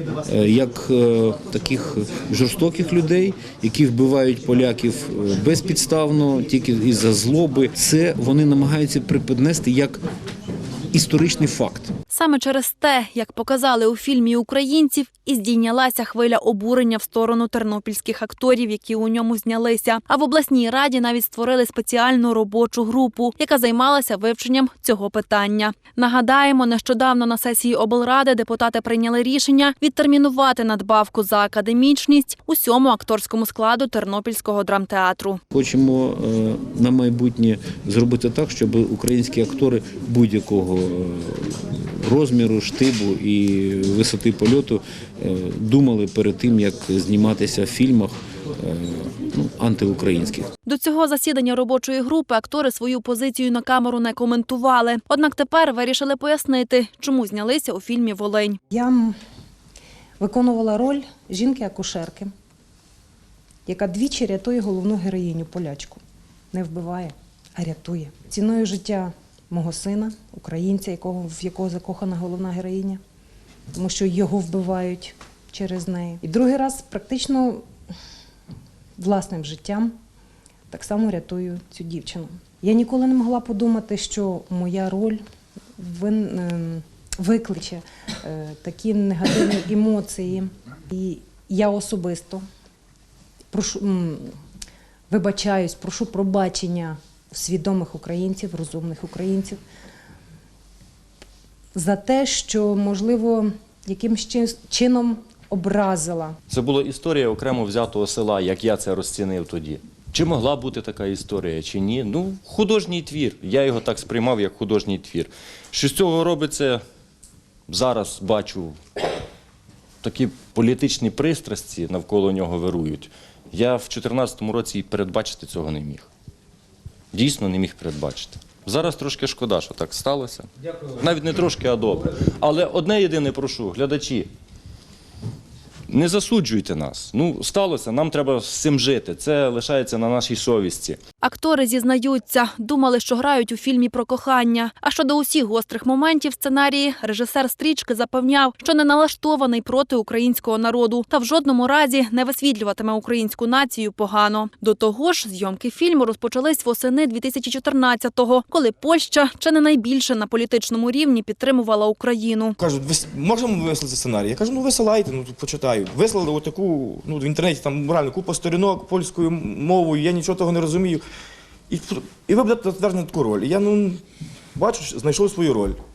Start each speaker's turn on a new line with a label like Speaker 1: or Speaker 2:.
Speaker 1: е, як таких жорстоких людей, які вбивають поляків безпідставно, тільки із-за злоби. Це вони намагаються припіднести як історичний факт.
Speaker 2: Саме через те, як показали у фільмі українців, і здійнялася хвиля обурення в сторону тернопільських акторів, які у ньому знялися. А в обласній раді навіть створили спеціальну робочу групу, яка займалася вивченням цього питання. Нагадаємо, нещодавно на сесії облради депутати прийняли рішення відтермінувати надбавку за академічність усьому акторському складу Тернопільського драмтеатру.
Speaker 1: Хочемо е, на майбутнє зробити так, щоб українські актори будь-якого е, розміру, штибу і висоти польоту е, думали перед тим, як зніматися в фільмах е, ну, антиукраїнських.
Speaker 2: До цього засідання робочої групи актори свою позицію на камеру не коментували. Однак тепер вирішили пояснити, чому знялися у фільмі Волинь.
Speaker 3: Я виконувала роль жінки-акушерки, яка двічі рятує головну героїню полячку. Не вбиває, а рятує. Ціною життя мого сина, українця, якого, в якого закохана головна героїня, тому що його вбивають через неї. І другий раз практично власним життям так само рятую цю дівчину. Я ніколи не могла подумати, що моя роль ем, викличе е, такі негативні емоції. І я особисто прошу, вибачаюсь, прошу пробачення свідомих українців, розумних українців за те, що, можливо, якимсь чином образила
Speaker 4: Це була історія окремо взятого села, як я це розцінив тоді. Чи могла бути така історія, чи ні? Ну, художній твір. Я його так сприймав, як художній твір. Що з цього робиться, зараз бачу такі політичні пристрасті навколо нього вирують. Я в 2014 році і передбачити цього не міг. Дійсно не міг передбачити. Зараз трошки шкода, що так сталося. Дякую. Навіть не трошки, а добре. Але одне єдине прошу, глядачі, не засуджуйте нас. Ну, сталося, нам треба з цим жити. Це лишається на нашій совісті.
Speaker 2: Актори зізнаються, думали, що грають у фільмі про кохання. А щодо усіх гострих моментів сценарії, режисер стрічки запевняв, що не налаштований проти українського народу та в жодному разі не висвітлюватиме українську націю погано. До того ж, зйомки фільму розпочались восени 2014-го, коли Польща чи не найбільше на політичному рівні підтримувала Україну.
Speaker 5: Кажуть, «Вис- можемо вислати сценарій? Я кажу, ну висилайте, ну почитаю. Вислали отаку, ну в інтернеті там реально купа сторінок польською мовою, я нічого того не розумію. І, і ви будете затверджені таку роль. І я ну бачу, що знайшов свою роль.